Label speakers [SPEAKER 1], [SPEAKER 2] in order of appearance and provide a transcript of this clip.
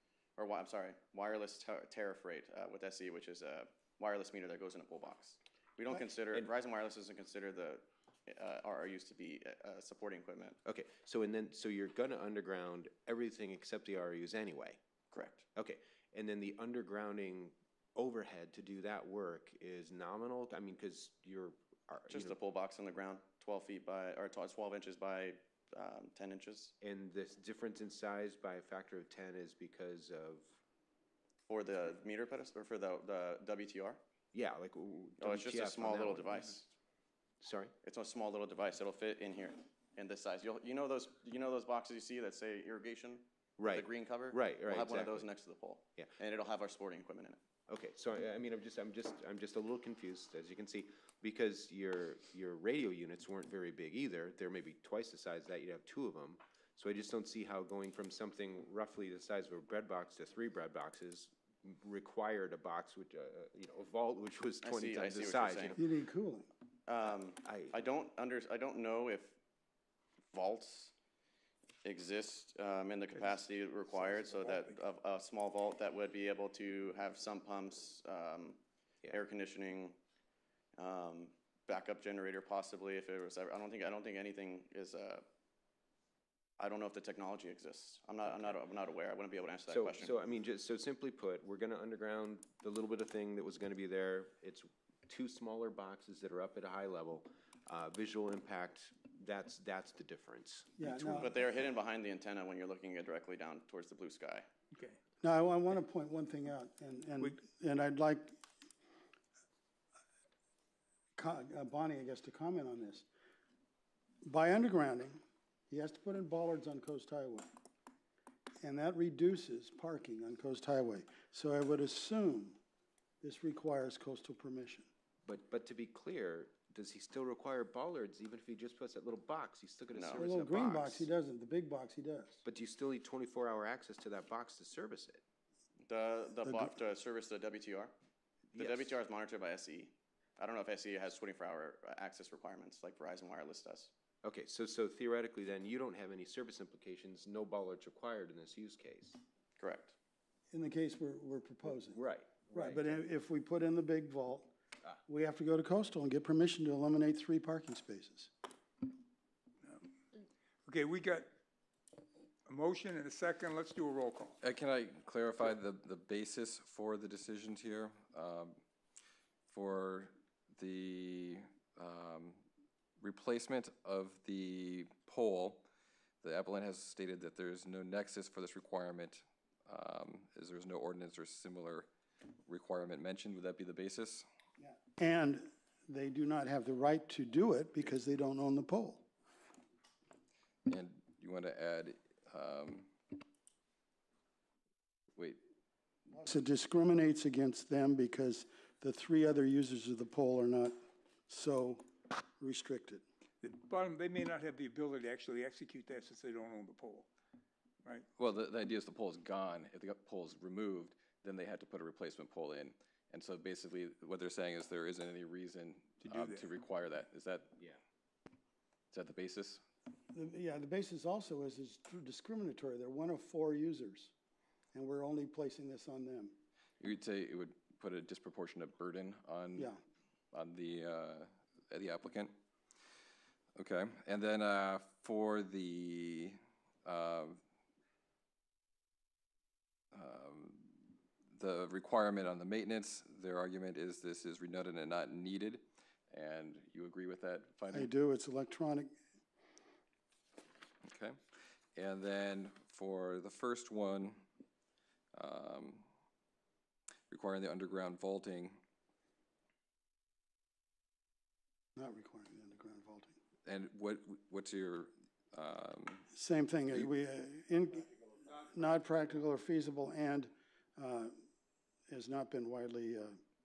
[SPEAKER 1] or, wi- I'm sorry, wireless tar- tariff rate uh, with SE, which is a wireless meter that goes in a pole box. We don't consider, Verizon Wireless doesn't consider the uh, RRUs to be uh, uh, supporting equipment.
[SPEAKER 2] Okay, so and then, so you're gonna underground everything except the RUs anyway?
[SPEAKER 1] Correct.
[SPEAKER 2] Okay, and then the undergrounding overhead to do that work is nominal? I mean, because you're, are- you
[SPEAKER 1] Just a pole box on the ground, 12 feet by, or 12 inches by um, 10 inches
[SPEAKER 2] know, and this difference in size by a factor of ten is because of,
[SPEAKER 1] for the meter pedestal, or for the the WTR.
[SPEAKER 2] yeah, like. w-
[SPEAKER 1] Oh, it's just
[SPEAKER 2] WTF
[SPEAKER 1] a
[SPEAKER 2] on
[SPEAKER 1] small
[SPEAKER 2] that
[SPEAKER 1] little
[SPEAKER 2] one.
[SPEAKER 1] device.
[SPEAKER 2] Sorry?
[SPEAKER 1] It's a small little device. It'll fit in here, in this size. You'll, you know those, you know those boxes you see that say irrigation? The
[SPEAKER 2] Right.
[SPEAKER 1] green cover?
[SPEAKER 2] Right,
[SPEAKER 1] We'll
[SPEAKER 2] right,
[SPEAKER 1] have one of those
[SPEAKER 2] exactly.
[SPEAKER 1] next to the pole.
[SPEAKER 2] Yeah.
[SPEAKER 1] And it'll have our sporting equipment in it.
[SPEAKER 2] Okay, so I I mean, I'm just, I'm just, I'm just a little confused, as you can see, because your, your radio units weren't very big either. They're maybe twice the size of that, you'd have two of them. So I just don't see how going from something roughly the size of a bread box to three bread boxes required a box which, uh, you know, a vault which was twenty
[SPEAKER 1] see- I
[SPEAKER 2] times the
[SPEAKER 1] see what you're
[SPEAKER 2] size. you
[SPEAKER 1] saying.
[SPEAKER 2] know?
[SPEAKER 3] You need cooling.
[SPEAKER 2] I,
[SPEAKER 1] I don't under, I don't know if vaults exist, um, in the capacity required, so that a, a small vault that would be able to have some pumps, um, air conditioning, um, backup generator possibly, if it was ever, I don't think, I don't think anything is, uh, I don't know if the technology exists. I'm not, I'm not, I'm not aware. I wouldn't be able to answer that
[SPEAKER 2] so,
[SPEAKER 1] question.
[SPEAKER 2] so I mean, just, so simply put, we're gonna underground the little bit of thing that was gonna be there. It's two smaller boxes that are up at a high level. Uh, visual impact, that's, that's the difference.
[SPEAKER 3] Yeah, no,
[SPEAKER 1] But they are hidden behind the antenna when you're looking at directly down towards the blue sky.
[SPEAKER 3] okay. No, I, want to point one thing out, and, and, and I'd like co- uh, Bonnie, I guess, to comment on this. By undergrounding, he has to put in bollards on Coast Highway, and that reduces parking on Coast Highway. So I would assume this requires coastal permission.
[SPEAKER 2] But, but to be clear, does he still require bollards, even if he just puts that little box, he's still gonna
[SPEAKER 3] The
[SPEAKER 2] service
[SPEAKER 3] little
[SPEAKER 2] that
[SPEAKER 3] green box,
[SPEAKER 2] box?
[SPEAKER 3] he doesn't, the big box, he does.
[SPEAKER 2] But do you still need twenty-four hour access to that box to service it?
[SPEAKER 1] The, the block to service the WTR? The
[SPEAKER 2] Yes.
[SPEAKER 1] WTR is monitored by SE. I don't know if SE has twenty-four hour uh, access requirements like Verizon Wireless does.
[SPEAKER 2] Okay, so, so theoretically then, you don't have any service implications, no bollards required in this use case?
[SPEAKER 1] Correct.
[SPEAKER 3] In the case we're, we're proposing.
[SPEAKER 2] Right.
[SPEAKER 3] Right, but i- if we put in the big vault, we have to go to coastal and get permission to eliminate three parking spaces.
[SPEAKER 4] Okay, we got a motion and a second, let's do a roll call.
[SPEAKER 5] Uh, Can I clarify the, the basis for the decisions here? Um, For the um, replacement of the pole, the appellant has stated that there is no nexus for this requirement, um, as there is no ordinance or similar requirement mentioned. Would that be the basis?
[SPEAKER 3] And they do not have the right to do it because they don't own the pole.
[SPEAKER 5] And you want to add, um, wait,
[SPEAKER 3] So it discriminates against them because the three other users of the pole are not so restricted.
[SPEAKER 4] The bottom, they may not have the ability to actually execute that since they don't own the pole, right?
[SPEAKER 5] Well, the, the idea is the pole is gone. If the pole is removed, then they had to put a replacement pole in. And so basically, what they're saying is there isn't any reason um, to require that. Is that, is
[SPEAKER 2] Yeah.
[SPEAKER 5] that the basis?
[SPEAKER 3] The- Yeah, the basis also is it's discriminatory. They're one of four users, and we're only placing this on them.
[SPEAKER 5] You would say it would put a disproportionate burden on
[SPEAKER 3] Yeah.
[SPEAKER 5] on the uh, the applicant. Okay, and then uh, for the uh, um, the requirement on the maintenance, their argument is this is redundant and not needed, and you agree with that finding?
[SPEAKER 3] They do, it's electronic.
[SPEAKER 5] Okay, and then for the first one, um, requiring the underground vaulting,
[SPEAKER 3] Not requiring the underground vaulting.
[SPEAKER 5] and what, what's your, um,
[SPEAKER 3] Same thing, uh, we, uh, in, not practical or feasible and, uh, has not been widely, uh,